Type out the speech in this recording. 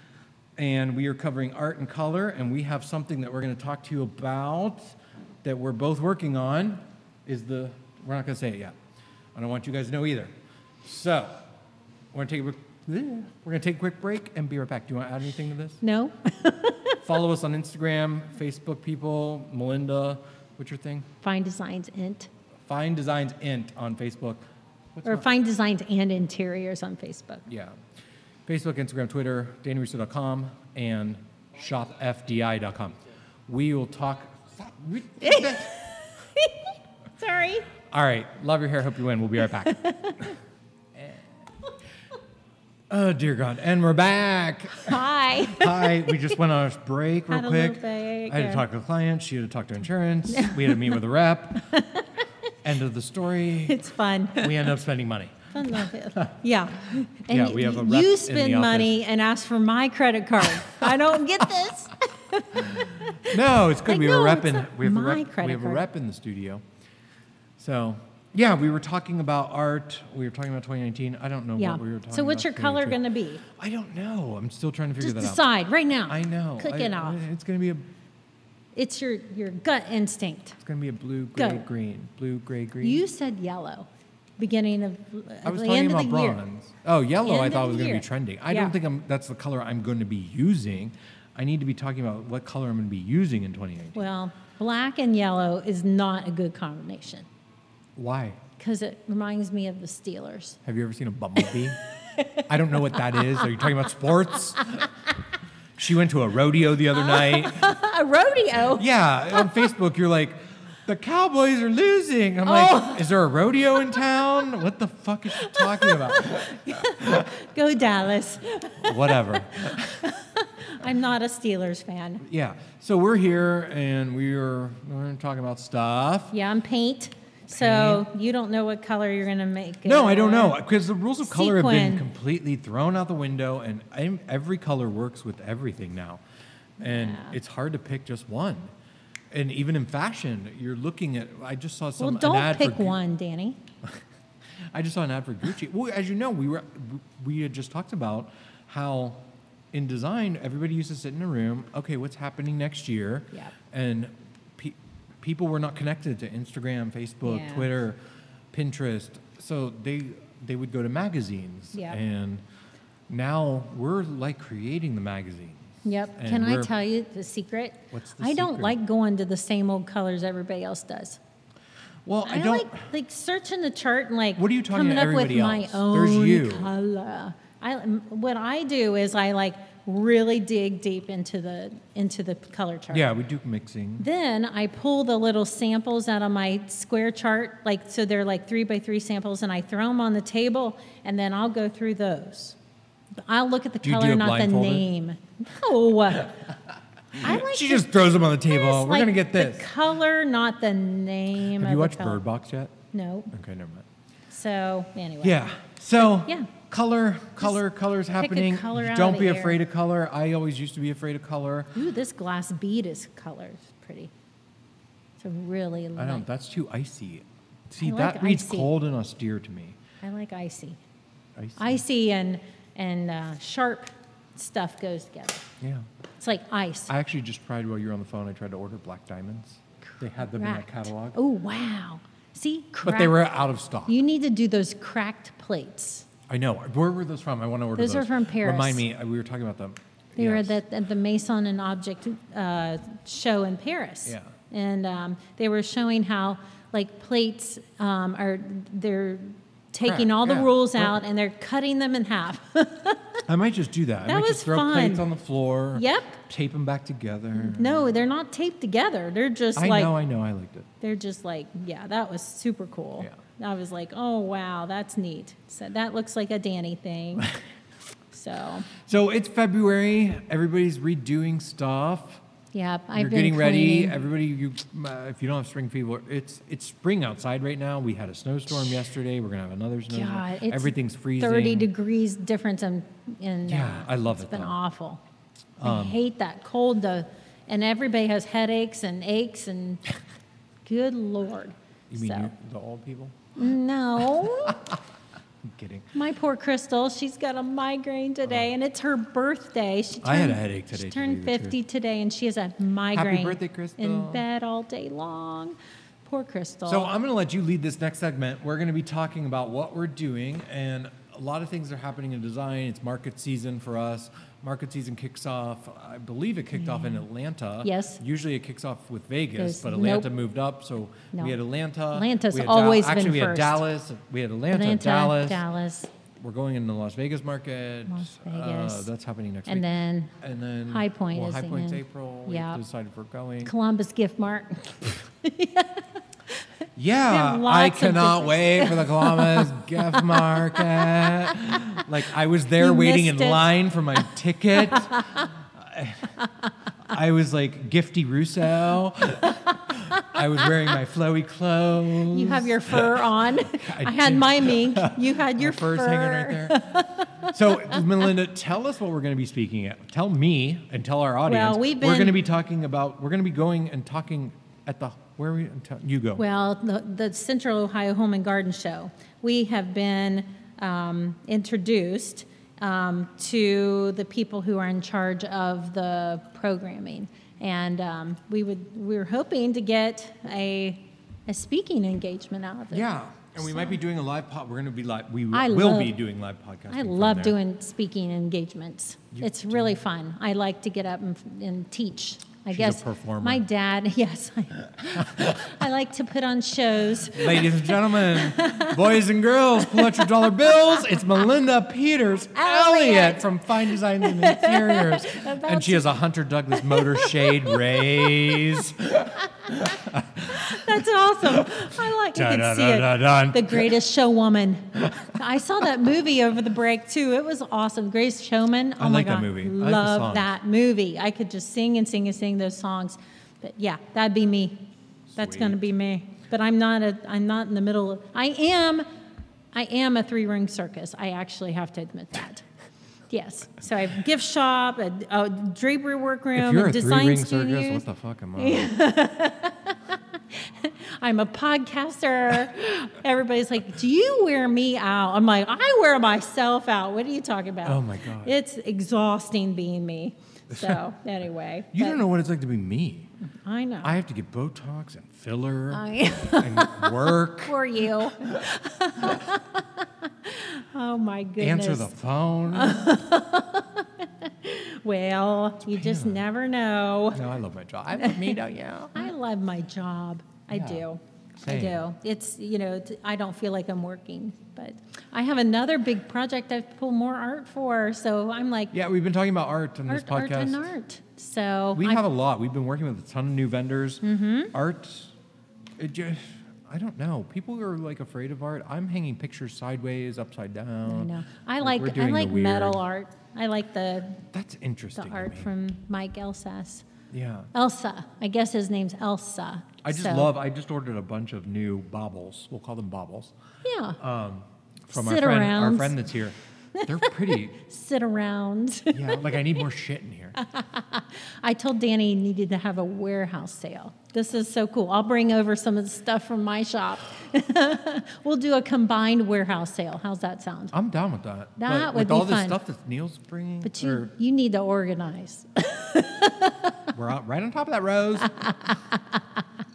and we are covering art and color. And we have something that we're going to talk to you about that we're both working on. Is the we're not going to say it yet. I don't want you guys to know either. So, we're going to take a, we're going to take a quick break and be right back. Do you want to add anything to this? No, Follow us on Instagram, Facebook people, Melinda, what's your thing? fine designs int Fine Designs Int on Facebook. What's or my- fine designs and interiors on Facebook. yeah. Facebook, Instagram, Twitter, DannyRusso.com and shopfdi.com. We will talk. Stop We, Sorry. all right. Love your hair. Hope you win. We'll be right back. Eh. oh, dear God. And we're back. Hi. Hi, we just went on a break real Had a little quick. break, I had to yeah. talk to a client. She had to talk to insurance. we had to meet with a rep. End of the story. It's fun. We end up spending money. Fun love it. Yeah. And Yeah, we have a rep in you the spend money and ask for my credit card. I don't get this. No, it's good. Like, we have no, a rep it's in. not We have a my rep. credit We have a card. rep in the studio. So, yeah, we were talking about art. We were talking about 2019. I don't know Yeah. what we were talking about. so what's your color going to be? I don't know. I'm still trying to figure Just that out. decide right now. I know. Click I- it off. I- It's gonna be a. It's your your gut instinct. It's gonna be a blue, gray, Go. green. Blue, gray, green. You said yellow, beginning of I was the talking end about of the year. bronze. Oh, yellow. I End thought of was the going to year. be trending. I Yeah. don't think I'm, that's the color I'm going to be using. I need to be talking about what color I'm going to be using in 2018. Well, black and yellow is not a good combination Why? because it reminds me of the Steelers. Have you ever seen a bumblebee? I don't know what that is. Are you talking about sports? she went to a rodeo the other night. a rodeo. Yeah, on Facebook, you're like, the Cowboys are losing. I'm Oh. like, is there a rodeo in town? What the fuck is she talking about? Go Dallas. Whatever. I'm not a Steelers fan. Yeah. So we're here and we are we're talking about stuff. Yeah, I'm paint. So you don't know what color you're gonna make. No, it I don't know or- because the rules of color have Sequin. been completely thrown out the window, and I'm, every color works with everything now, and it's hard to pick just one. And even in fashion, you're looking at. I just saw Well, some. an don't ad pick for, Gu- one, Danny. I just saw an ad for Gucci. Well, as you know, we were we had just talked about how in design everybody used to sit in a room. Okay, what's happening next year? Yep. And pe- people were not connected to Instagram, Facebook, Yeah. Twitter, Pinterest, so they they would go to magazines. Yep. And now we're like creating the magazines. Yep. And Can I we're- tell you the secret? What's the I don't secret? like going to the same old colors everybody else does. Well, I, I, don't. like like searching the chart and like What are you talking coming to up with everybody my else? own There's you. color. I what I do is I like really dig deep into the into the color chart. yeah, we do mixing. Then I pull the little samples out of my square chart, like so they're like three by three samples, and I throw them on the table, and then I'll go through those. I'll look at the Do you do color, it not the blindfolded? name. No, I like She to just throws them on the just table. We're like gonna get the this. color, not the name. Have of you the watched color. Bird Box yet? No. Okay, never mind. So anyway. Yeah. So Yeah. color, color, color's a happening. color You out Don't of be the air. afraid of color. I always used to be afraid of color. Ooh, this glass bead is colored. It's pretty. It's a really. I don't. light- That's too icy. See, I that like reads icy. cold and austere to me. I like icy. Icy. Icy and and uh, sharp stuff goes together. yeah. It's like ice. I actually just tried while you were on the phone. I tried to order black diamonds. They had them in that Cracked. catalog, Oh wow! See, cracked. but they were out of stock. You need to do those cracked plates. I know. Where were those from? I want to order Those those. are from Paris. Remind me. uh, We were talking about them. They Yes. were at the, at the Maison and Object uh, show in Paris. Yeah. And um, they were showing how like plates um, are they're taking Cracked, all the yeah. rules Well- out and they're cutting them in half. I might just do that. That I might was just throw plates fun. on the floor. Yep. Tape them back together. no, they're not taped together. They're just Mm-hmm. I like know. I know. I liked it. they're just like yeah, that was super cool. Yeah. I was like, oh wow, that's neat. So that looks like a Danny thing. so So it's February. Everybody's redoing stuff. yeah, I've You're been getting ready. cleaning. Everybody, you, uh, if you don't have spring fever, it's it's spring outside right now. We had a snowstorm yesterday. We're gonna have another snowstorm. God, it's Everything's freezing. Thirty degrees difference in. in Yeah, uh, I love It's it, been though. Um, awful. I hate that cold though, and everybody has headaches and aches and. good lord. You mean so you, the old people? no, I'm kidding. my poor Crystal. She's got a migraine today, and it's her birthday. She turned, Uh-huh. I had a headache today, She to turned tell you the fifty today, and she has a migraine. birthday, In Crystal. bed all day long. Poor Crystal. So I'm gonna let you lead this next segment. We're gonna be talking about what we're doing, and a lot of things are happening in design. It's market season for us. Market season kicks off. I believe it kicked off in Atlanta. Mm-hmm. Yes. Usually it kicks off with Vegas, Goes- but Atlanta nope. moved up, so No. we had Atlanta. Atlanta's we had always been Actually, we had first. Dallas. We had Atlanta, Atlanta, Dallas. Dallas. We're going into Las Vegas market. Las Uh, Vegas. that's happening next And week. then and then High Point well, is High the Point's end. April. We Yeah. decided if we're going. Columbus Gift Mart. Mm-hmm. Yeah, I lots of cannot different- wait for the Columbus gift market. Like I was there You waiting in missed it. line for my ticket. I- I was like Gifty Russo. I was wearing my flowy clothes. You have your fur on. I, had do. my mink. You had your furs fur. hanging right there. So, Melinda, tell us what we're going to be speaking at. Tell me and tell our audience. we've We're going to been- be talking about. We're going to be going and talking at the. Where are we? You go. Well, the, the Central Ohio Home and Garden Show. We have been um, introduced um, to the people who are in charge of the programming, and um, we would we were hoping to get a a speaking engagement out of it. Yeah, and we might be doing a live pod. We're going to be live. We I will love- be doing live podcasting. I from love there. doing speaking engagements. it's really fun. I like to get up and, and teach. I She's a guess performer. my dad, yes, I, I like to put on shows. Ladies and gentlemen, boys and girls, pull out your dollar bills. It's Melinda Peters Elliott Elliott. from Fine Designs and Interiors, and she has a Hunter Douglas motor shade raise. That's awesome. I like you Dun, can dun, see dun, it. dun, dun. The Greatest Showwoman. I saw that movie over the break too. It was awesome. Greatest Showman. I Oh my like that God. movie. I like the Love songs. that movie. I could just sing and sing and sing those songs. But yeah, that'd be me. That's going to Sweet. be me. But I'm not a. I'm not in the middle. Of, I am. I am a three ring circus. I actually have to admit that. Yes. So I have a gift shop, a, a drapery workroom, If you're a design three-ring studios. circus, what the fuck am I? I'm a podcaster. Everybody's like, "Do you wear me out?" I'm like, "I wear myself out." What are you talking about? Oh, my God. It's exhausting being me. So anyway, You but don't know what it's like to be me. I know. I have to get Botox and filler I and work, for you. oh my goodness. answer the phone. well, you just pain. never know. No, I love my job. I love me, don't you? I love my job. I Yeah. do. Same. I do. It's, you know, t- I don't feel like I'm working, but I have another big project I have to pull more art for. So I'm like, Yeah, we've been talking about art on this art, art, podcast. and art. So We I- Mm-hmm. have a lot. We've been working with a ton of new vendors. Art, it just, I don't know. People are like afraid of art. I'm hanging pictures sideways, upside down. I know. I like, we're I doing the like metal weird- art. I like the That's the interesting. to art me. from Mike Elsas. yeah. Elsa. I guess his name's Elsa. I just So, love. I just ordered a bunch of new baubles. We'll call them baubles Yeah. um, from our Sit friend, our arounds. friend that's here. They're pretty. Sit around. yeah, like I need more shit in here. I told Danny he needed to have a warehouse sale. This is so cool. I'll bring over some of the stuff from my shop. we'll do a combined warehouse sale. How's that sound? I'm down with that. Like, That would with be all this fun. stuff that Neil's bringing. But you, or- you need to organize. We're out right on top of that rose.